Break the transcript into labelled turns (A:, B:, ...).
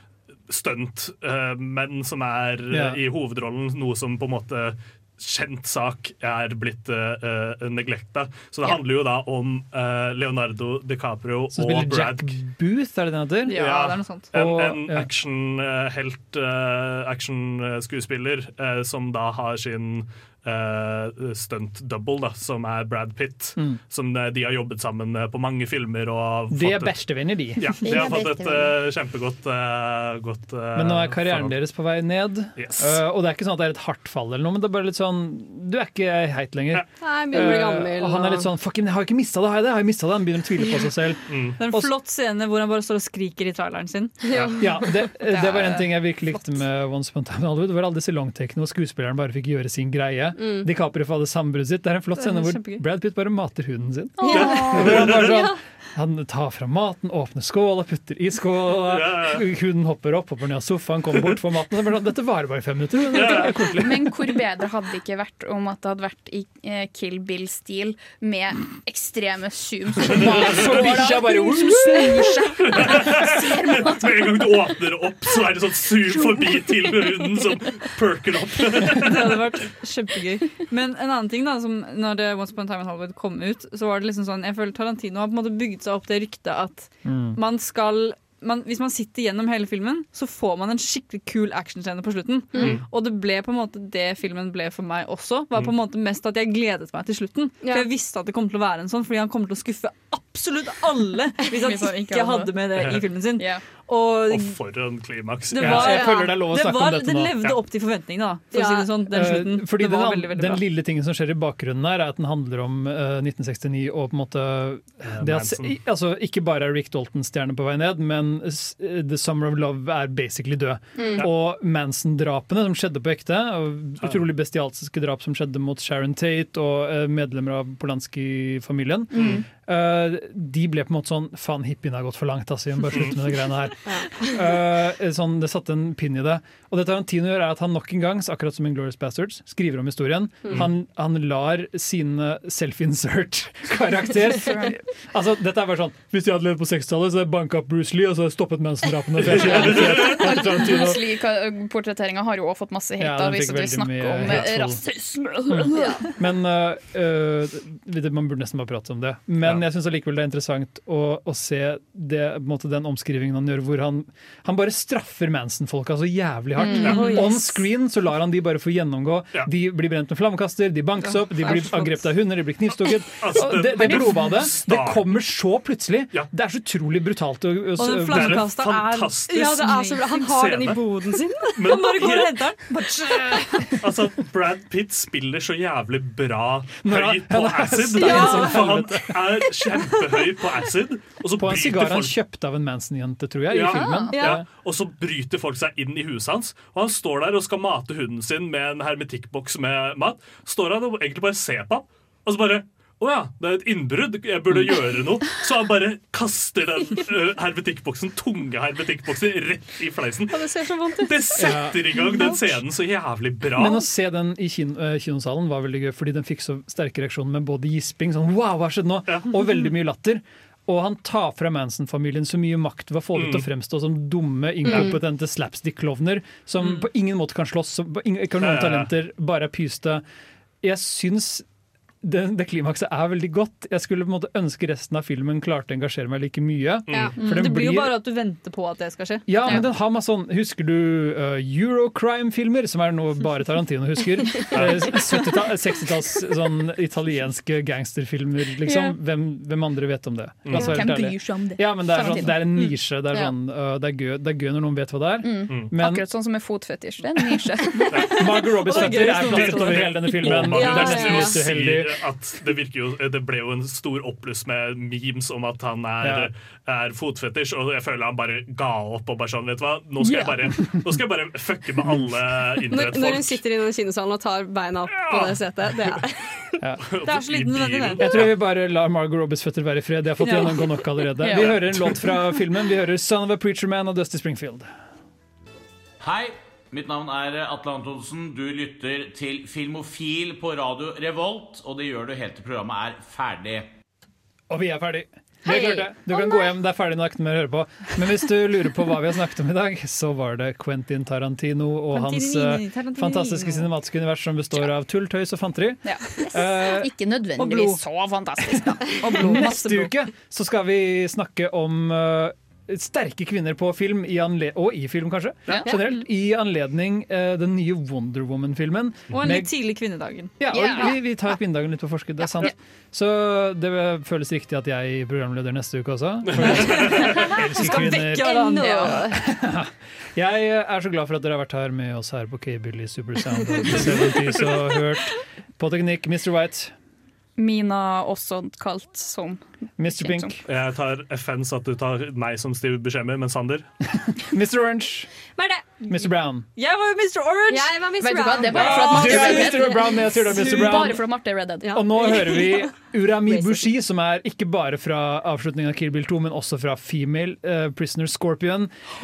A: stuntmenn som er
B: yeah.
A: I hovedrollen, noe som på en måte Kjent sak er blitt uh, neglekta. Så det
C: yeah.
A: handler jo da om uh, Leonardo DiCaprio
B: Som
A: og
B: spiller
A: Brad
B: Jack Booth, er det den heter?
D: Ja, det er noe sånt.
A: en, en
B: ja.
A: actionhelt, uh, actionskuespiller uh, som da har sin uh, stunt-double, da, som er Brad Pitt.
B: Mm.
A: Som eh, de har jobbet sammen eh, på mange filmer. Og
B: De er bestevenner, de.
A: Ja, de har fått et eh, kjempegodt uh, godt,
B: Men nå er karrieren
A: forhold.
B: deres på vei ned.
A: Yes.
B: Uh, og det er ikke sånn at det er et hardt fall, eller noe, men det er bare litt sånn Du er ikke heit lenger.
E: Nei,
B: Uh,
E: gammel.
B: og han er litt sånn Fuck, jeg har ikke mista det, har jeg det? Har jeg mistet det? Han begynner å tvile på seg selv.
A: Mm.
D: Det er en flott scene hvor han bare står og skriker i traileren sin.
B: Ja, det, det var en ting jeg virkelig likte med Once Upon a Time in Hollywood. Det var alle disse longtakene hvor skuespilleren bare fikk gjøre sin greie.
E: Mm.
B: DiCaprio hadde sambruddet sitt. Det er en flott scene hvor. Brad Pitt bare mater hunden sin.
D: Åh.
B: Han, bare sånn, han tar fram maten, åpner skåla, putter i skåla.
A: Ja,
B: Hunden hopper opp, hopper ned av sofaen, kommer bort, får maten. Sånn, Dette varer bare i fem minutter. men Det er.
C: Men hvor bedre hadde det ikke vært om at det hadde vært i eh, Kill Bill-stil med ekstreme zooms
B: Så bikkja bare-
C: snur seg. Ser
A: Med en gang du åpner opp, så er det sånn zoom forbi til hunden som perker opp.
D: Det hadde vært kjempegøy. Men en annen ting da, som når det Once Upon a Time in Hollywood kom ut, så var det liksom sånn Jeg føler Tarantino har på en måte bygd seg opp det ryktet at
B: Mm.
D: man skal man, hvis man sitter gjennom hele filmen, så får man en skikkelig kul actionscene på slutten.
E: Mm.
D: Og det ble på en måte det filmen ble for meg også. Var på en
E: Mm.
D: måte mest at jeg gledet meg til slutten.
E: Ja.
D: For jeg visste at det kom til å være en sånn, fordi han kommer til å skuffe absolutt alle hvis han
C: ikke
D: ikke
C: hadde
D: med det i filmen sin. Og
A: Og for en klimaks.
D: det
B: Ja,
D: var,
B: jeg føler det er lov å
D: det
B: snakke om dette
D: det
B: nå.
D: levde
B: Ja.
D: opp til forventningene, da, for å si det sånn. Den
B: Eh,
D: slutten.
B: Fordi
D: det var
B: den,
D: veldig, veldig
B: den lille tingen som skjer i bakgrunnen her, er at den handler om uh, 1969 og på en måte det at, altså, Ikke bare er Rick Dalton stjerne på vei ned, men s- The Summer of Love er basically død.
E: Mm.
B: Og Manson-drapene som skjedde på ekte, utrolig bestialske drap som skjedde mot Sharon Tate og uh, medlemmer av Polanski-familien,
E: Mm.
B: Eh, de ble på en måte sånn Faen, hippiene har gått for langt, altså. Vi må bare slutte med de greiene her. Uh, sånn, det satte en pinn i det. Og det Tarantino gjør, er at han nok en gang, akkurat som Inglorious Bastards, skriver om historien.
E: Mm.
B: Han, han lar sine self-insert-karakter Altså, dette er bare sånn Hvis jeg hadde levd på 60-tallet, så hadde jeg banka opp Bruce Lee og så hadde jeg stoppet Manson-drapene. for jeg så jævlig fet. Han er Tarantino.
C: Slik-portretteringa har jo også fått masse hate,
B: Ja,
C: da, hvis vi snakker om rasisme. Mm. Ja.
B: Men uh, det- Man burde nesten bare prate om det. Men jeg syns allikevel det er interessant å, å se det, på en måte, den omskrivingen han gjør, hvor han, han bare straffer Manson-folka så jævlig hardt.
E: Mm. Oh, yes.
B: On screen så lar han de bare få gjennomgå. De blir brent med flammekaster, de bankes opp, de blir angrepet av hunder, de blir knivstukket.
A: Altså,
B: det,
A: det-
B: det blodbadet det kommer så plutselig. Det er så utrolig brutalt. Og, og,
D: Og den flammekasta er Ja, det er så bra. Han har den i boden sin.
A: Men-
D: Han bare går og henter den.
A: Altså, Brad Pitt spiller så jævlig bra høyt på
B: er
A: acid. Ja. han er kjempehøy på acid. Og så
B: på en sigar han
A: folk
B: kjøpte av en Manson-jente, tror jeg, i
A: Ja,
B: filmen.
A: ja. Og så bryter folk seg inn i huset hans. Og han står der og skal mate hunden sin med en hermetikkboks med mat. Står han og egentlig bare ser på ham, og så bare å ja, det er et innbrudd, jeg burde gjøre noe. Så han bare kaster den uh, hermetikkboksen, tunge hermetikkboksen rett i fleisen.
E: Ja, det ser så vondt ut.
A: Det setter i gang den scenen så jævlig bra.
B: Men å se den i kin eh, kinosalen var veldig gøy, fordi den fikk så sterke reaksjoner med både gisping, sånn wow, hva har skjedd nå? og veldig mye latter. Og han tar fra Manson-familien så mye makt ved å få dem til å fremstå som dumme, inkompetente slapstick-klovner som på ingen måte kan slåss, som på ingen- ikke har noen
A: Ja, ja, ja.
B: talenter, bare er pyste. Jeg syns det, det klimakset er veldig godt. Jeg skulle på en måte ønske resten av filmen klarte å engasjere meg like mye.
D: Ja.
B: For den
D: Det blir jo bare at du venter på at det skal skje.
B: ja, men den har masse sånn Husker du uh, Eurocrime-filmer, som er noe bare Tarantino husker? Eh, 70-tall- 60-talls sånn italienske gangsterfilmer, liksom.
C: Ja.
B: Hvem, hvem andre vet om det?
C: Mm.
B: Altså,
C: Hvem bryr seg om det?
B: Ja, men det er, sånn, det er en nisje. Det er,
C: Ja.
B: sånn, uh, det, er gøy, det er gøy når noen vet hva det er.
C: Mm.
B: Men
C: Akkurat sånn som med fotfetisj. Det er en nisje.
B: Margot
C: det er
B: er plassert over hele denne filmen. Det er nesten uheldig.
A: At det, virker jo, det ble jo en stor oppbluss med memes om at han er, er fotfetisj, og jeg føler han bare ga opp og bare sånn, vet du hva, nå skal, jeg, bare, nå skal jeg bare fucke med alle
E: Når, når hun sitter i den kinosalen og tar beina opp på det setet. Det er
D: Det er så liten nødvendig, det.
B: Jeg tror vi bare lar Margot Robbies føtter være i fred. De har fått
D: Ja.
B: gjennomgå nok allerede. Vi hører en låt fra filmen. Vi hører 'Son of a Preacher Man' av Dusty Springfield.
F: Hei, mitt navn er Atle Antonsen. Du lytter til Filmofil på radio Revolt, og det gjør du helt til programmet er ferdig.
B: Og vi er ferdig. Er
F: Hei.
B: klarte. Du kan gå hjem, det er ferdig, nå er ikke mer å høre på. Men hvis du lurer på hva vi har snakket om i dag, så var det Quentin Tarantino og hans
C: Tarantino,
B: hans
C: Tarantino.
B: fantastiske cinematiske univers som består av tull, tøys og fanteri.
C: Ja.
B: Eh,
C: Ikke nødvendigvis så fantastisk, da.
B: Neste uke så skal vi snakke om eh, sterke kvinner på film, i anle og i film kanskje,
D: Ja.
B: generelt, i anledning uh, den nye Wonder Woman-filmen.
D: Og en litt tidlig kvinnedagen.
B: ja, og vi, vi tar kvinnedagen litt på forskudd, det er sant. Så det føles riktig at jeg er programleder neste uke også. Elsker
D: Skal
B: kvinner. Ja. Jeg er så glad for at dere har vært her med oss her på K-Billy Supersound og og hørt på teknikk. Mr. White,
C: Mina også kalt som
B: Mr. Pink,
A: Jeg tar offense at du tar meg som stiv beskjemmer, men Sander
B: Mr. Orange,
E: Hva er det?
B: Mr. Brown.
D: Jeg var jo Mr. Orange!
E: Jeg var Mr.
C: Vet du hva,
E: Brown.
C: det er bare for at Marte
B: Du Mr. Brown, jeg sier det Mr. Brown.
C: Bare for at Marte er redhead.
B: Og nå hører vi Urami Bushi, som er ikke bare fra avslutningen av Kill Bill 2, men også fra Female uh, Prisoner Scorpion.